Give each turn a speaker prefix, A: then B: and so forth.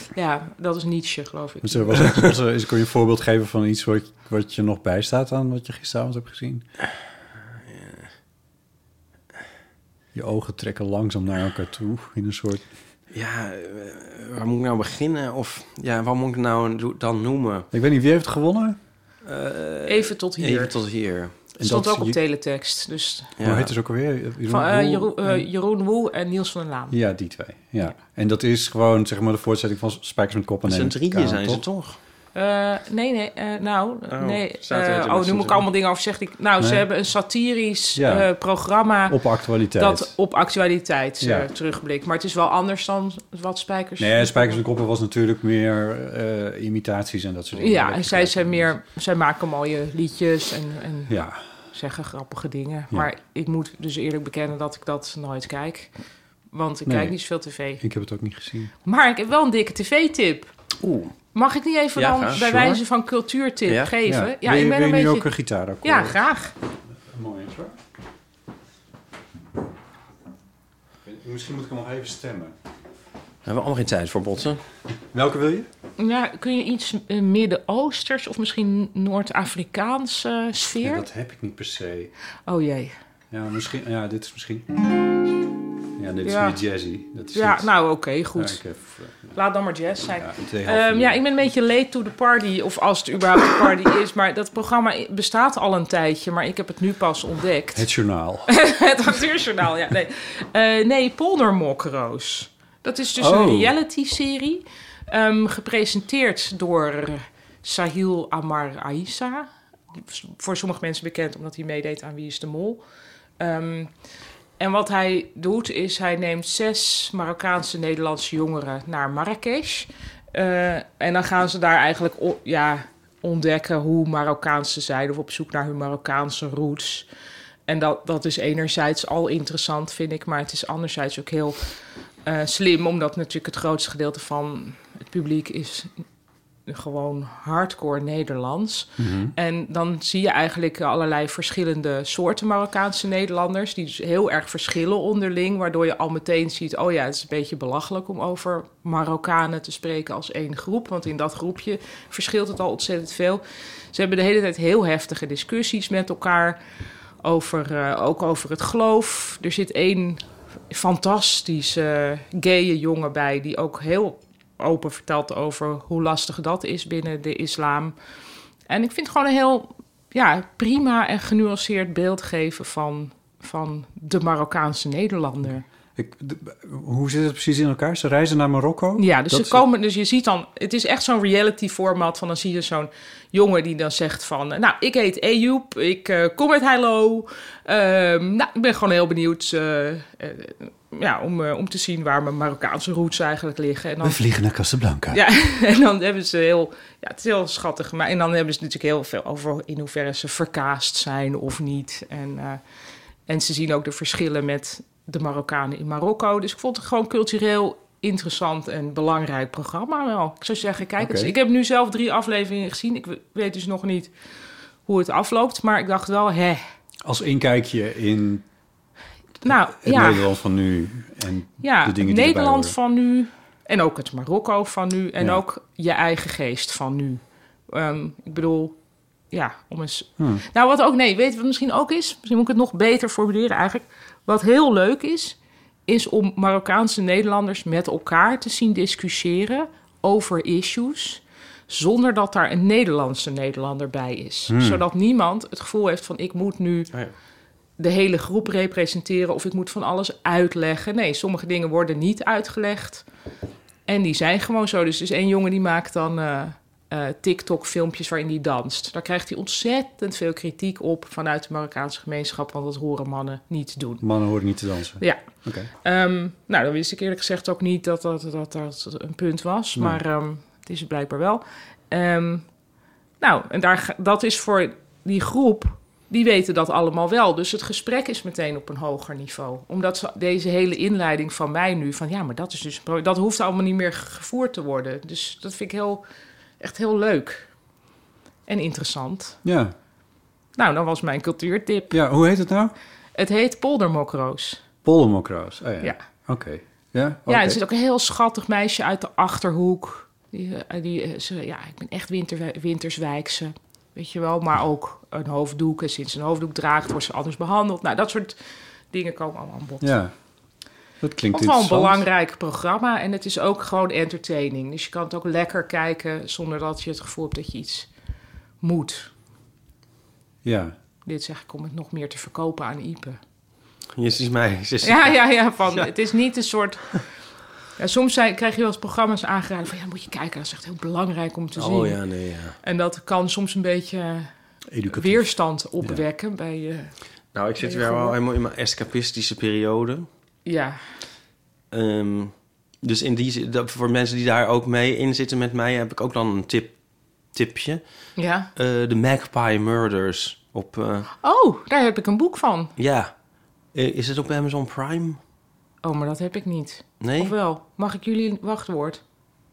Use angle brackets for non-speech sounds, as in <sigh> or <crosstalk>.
A: Ja, dat is Nietzsche, geloof ik.
B: Dus er was, was er, is, kun je een voorbeeld geven van iets wat, wat je nog bijstaat aan wat je gisteravond hebt gezien? Je ogen trekken langzaam naar elkaar toe in een soort...
C: Ja, eh, waar moet ik nou beginnen? Of ja, wat moet ik nou do- dan noemen?
B: Ik weet niet, wie heeft gewonnen?
A: Even tot hier.
C: Even tot hier.
A: Het stond
B: dat
A: ook op
B: je-
A: teletext. Dus
C: Ja.
B: Hoe heet het ook alweer? Jeroen
A: van, eh,
B: Roel
A: Jeroen, eh,
B: en-
A: Jeroen Woe en Niels van der Laan.
B: Ja, die twee. Ja. En dat is gewoon zeg maar de voortzetting van Spijkers met Kop en
C: Met z'n
B: Kaan,
C: drieën zijn ze
B: toch?
C: toch?
A: Eh, nee, nee, eh, nou,
C: Oh,
A: nee.
C: staat er
A: eh,
C: het in
A: oh,
C: met
A: nu moet ik
C: z'n
A: allemaal dingen over zeggen. die ik- Nou, ze
B: Nee.
A: hebben een satirisch
B: Ja.
A: eh, programma
B: Op actualiteit.
A: dat op actualiteit eh,
B: Ja.
A: terugblikt. Maar het is wel anders dan wat Spijkers...
B: Nee, Spijkers met Koppen was natuurlijk meer eh, imitaties en dat soort dingen.
A: Ja,
B: Dat
A: en
B: je
A: zij,
B: kijkt.
A: zijn meer, zij maken mooie liedjes en, en
B: Ja,
A: zeggen grappige dingen.
B: Ja.
A: Maar ik moet dus eerlijk bekennen dat ik dat nooit kijk. Want ik
B: Nee.
A: kijk niet zoveel tv.
B: ik heb het ook niet gezien.
A: Maar ik heb wel een dikke tv-tip.
C: Oeh.
A: Mag ik niet even
C: Ja,
A: dan
C: graag,
A: bij
C: sure.
A: wijze van cultuurtip
C: Ja,
A: geven? Ja,
B: Ja. wil je,
A: ik ben
B: wil
A: een
B: je nu
A: beetje...
B: ook een gitaar
A: Ja, graag.
B: Mooi hoor. Misschien moet ik hem nog even stemmen.
C: Daar hebben we allemaal geen tijd voor botsen.
B: Welke wil je?
A: Ja, kun je iets eh, Midden-Oosters of misschien Noord-Afrikaanse eh, sfeer?
B: Ja, dat heb ik niet per se.
A: Oh jee.
B: Ja, misschien, ja dit is misschien... Ja, dit is
A: Ja.
B: meer jazzy. Dat is
A: Ja,
B: iets-
A: nou oké,
B: Ja,
A: goed.
B: ik heb, eh,
A: Laat dan maar jazz zijn.
B: ja, twee halve
A: Ehm,
B: uur.
A: ja, ik ben een beetje late to the party, of als het überhaupt een party is. Maar dat programma i- bestaat al een tijdje, maar ik heb het nu pas ontdekt.
B: Het
A: <laughs>
B: journaal.
A: Het acteursjournaal, ja. Nee, Eh nee Poldermokroos. Dat is dus een
B: Oh.
A: reality-serie, ehm, gepresenteerd door Sahil Amar Aissa. Die is Voor sommige mensen bekend, omdat hij meedeed aan Wie is de Mol. Ehm, en wat hij doet, is hij neemt zes Marokkaanse Nederlandse jongeren naar Marrakesh. Eh, en dan gaan ze daar eigenlijk o- ja, ontdekken hoe Marokkaans ze zijn... of op zoek naar hun Marokkaanse roots... En dat, dat is enerzijds al interessant, vind ik. Maar het is anderzijds ook heel eh, slim. Omdat natuurlijk het grootste gedeelte van het publiek is gewoon hardcore Nederlands. En dan zie je eigenlijk allerlei verschillende soorten Marokkaanse Nederlanders. Die dus heel erg verschillen onderling. Waardoor je al meteen ziet, oh ja, het is een beetje belachelijk om over Marokkanen te spreken als één groep. Want in dat groepje verschilt het al ontzettend veel. Ze hebben de hele tijd heel heftige discussies met elkaar. Over, eh, ook over het geloof. Er zit één fantastische gaye jongen bij die ook heel open vertelt over hoe lastig dat is binnen de islam. En ik vind het gewoon een heel ja, prima en genuanceerd beeld geven van, van de Marokkaanse Nederlander.
B: Ik, de- hoe zit het precies in elkaar? Ze reizen naar Marokko?
A: Ja, dus,
B: Dat
A: ze komen, dus je ziet dan, het is echt zo'n reality format van dan zie je zo'n jongen die dan zegt van, eh, nou, ik heet Ejoep, ik eh, kom uit Heilo. Ehm, nou, ik ben gewoon heel benieuwd eh, eh, ja, om, eh, om te zien waar mijn Marokkaanse roots eigenlijk liggen. En dan,
B: We vliegen naar Casablanca.
A: ja, <laughs> en dan hebben ze heel, ja, het is heel schattig, maar en dan hebben ze natuurlijk heel veel over in hoeverre ze verkaasd zijn of niet. En, eh, en ze zien ook de verschillen met de Marokkanen in Marokko. Dus ik vond het gewoon cultureel interessant en belangrijk programma wel. Ik zou zeggen, kijk het.
B: Oké.
A: Ik heb nu zelf drie afleveringen gezien. Ik we- weet dus nog niet hoe het afloopt, maar ik dacht wel, hè.
B: Als inkijkje in
A: Nou,
B: het
A: ja.
B: Nederland van nu. En
A: Ja,
B: de dingen die erbij
A: Nederland
B: horen.
A: van nu en ook het Marokko van nu en
B: Ja.
A: ook je eigen geest van nu. Ehm, ik bedoel, ja, om eens.
B: Hmm.
A: Nou, wat ook, nee, weet je wat misschien ook is? Misschien moet ik het nog beter formuleren eigenlijk. Wat heel leuk is, is om Marokkaanse Nederlanders met elkaar te zien discussiëren over issues. Zonder dat daar een Nederlandse Nederlander bij is. Zodat niemand het gevoel heeft van ik moet nu
C: Hmm. Oh ja.
A: de hele groep representeren of ik moet van alles uitleggen. Nee, sommige dingen worden niet uitgelegd. En die zijn gewoon zo. Dus er is één jongen die maakt dan eh, eh, TikTok-filmpjes waarin hij danst. Daar krijgt hij ontzettend veel kritiek op vanuit de Marokkaanse gemeenschap, want dat horen mannen niet doen.
B: Mannen horen niet te dansen.
A: Ja,
B: Oké.
A: Ehm, nou, dan wist ik eerlijk gezegd ook niet dat dat, dat, dat een punt was.
B: Nee.
A: Maar ehm, het is het blijkbaar wel. Ehm, nou, en daar, ga- dat is voor die groep, die weten dat allemaal wel. Dus het gesprek is meteen op een hoger niveau. Omdat ze- deze hele inleiding van mij nu, van ja, maar dat is dus... een pro- Dat hoeft allemaal niet meer gevoerd te worden. Dus dat vind ik heel, echt heel leuk. En interessant.
B: Ja.
A: Nou, dat was mijn cultuurtip.
B: ja, hoe heet het nou?
A: Het heet poldermokroos.
B: Poldermokroos. Oh, ja.
A: Ja.
B: Oké. Ja?
A: Ja,
B: Oké.
A: er zit ook een heel schattig meisje uit de Achterhoek. Die, eh, die, eh, ze- ja, ik ben echt winter, winterswijkse, weet je wel. Maar ook een hoofddoek. En sinds ze een hoofddoek draagt, wordt ze anders behandeld. Nou, dat soort dingen komen allemaal aan bod.
B: Ja. Dat klinkt
A: Het is gewoon een
B: interessant.
A: belangrijk programma en het is ook gewoon entertaining. Dus je kan het ook lekker kijken zonder dat je het gevoel hebt dat je iets moet.
B: Ja.
A: Dit zeg ik om het nog meer te verkopen aan Ipe.
C: Jezus mij. Jezus.
A: Ja, ja, ja. Van, Het is niet een soort... Ja, soms zijn, krijg je wel eens programma's aangeraden van... ja, moet je kijken, dat is echt heel belangrijk om te zien.
C: Oh ja, nee, ja.
A: En dat kan soms een beetje
B: Educatief. <laughs>
A: weerstand opwekken bij je...
C: Nou, ik zit
A: Ja,
C: weer
A: goed.
C: wel helemaal in mijn escapistische periode.
A: ja,
C: Ehm, dus in die, zin- dat, voor mensen die daar ook mee in zitten met mij... heb ik ook dan een tip, tipje.
A: ja.
C: Eh, De Magpie Murders op... eh,
A: Oh, daar heb ik een boek van.
C: ja. Eh, is het op Amazon Prime?
A: Oh, maar dat heb ik niet.
C: Nee?
A: Of wel? Mag ik jullie wachtwoord?